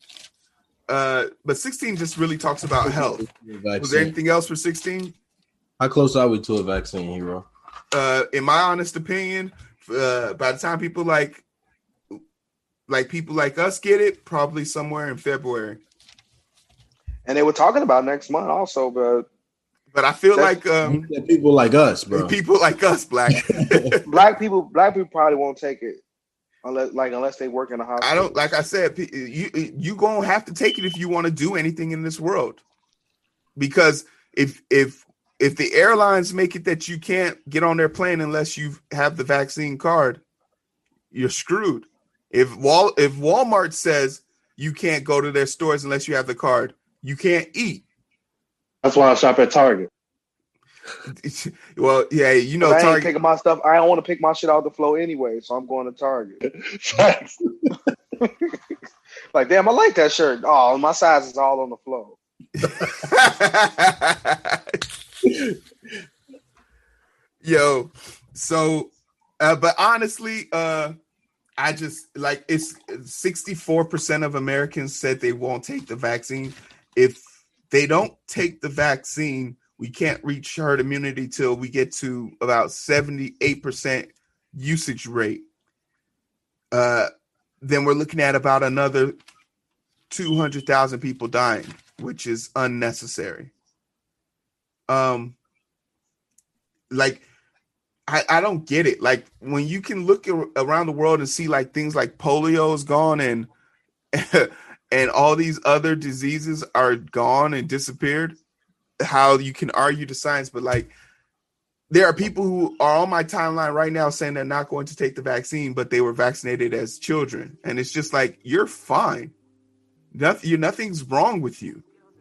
Uh, but 16 just really talks about health. Was there anything else for 16? How close are we to a vaccine, Heero? Uh, in my honest opinion, uh, by the time people like like people like us get it, probably somewhere in February. And they were talking about next month also, but But I feel like um, People like us, bro. people like us, black. black people, black people probably won't take it unless, like, unless they work in a hospital. I don't like I said, you you gonna have to take it if you want to do anything in this world. Because if if if the airlines make it that you can't get on their plane unless you have the vaccine card, you're screwed. If Wal if Walmart says you can't go to their stores unless you have the card, you can't eat. That's why I shop at Target. well, yeah, you know I ain't picking my stuff. I don't want to pick my shit out the floor anyway, so I'm going to Target. Like, damn, I like that shirt. Oh, my size is all on the floor. Yo, so uh, but honestly, uh I just like it's 64% of Americans said they won't take the vaccine. If they don't take the vaccine, we can't reach herd immunity till we get to about 78% usage rate. Uh then we're looking at about another 200,000 people dying, which is unnecessary. Um like I, I don't get it. Like when you can look ar- around the world and see like things like polio is gone and and all these other diseases are gone and disappeared, how you can argue the science, but like there are people who are on my timeline right now saying they're not going to take the vaccine, but they were vaccinated as children, and it's just like you're fine. Nothing, nothing's wrong with you,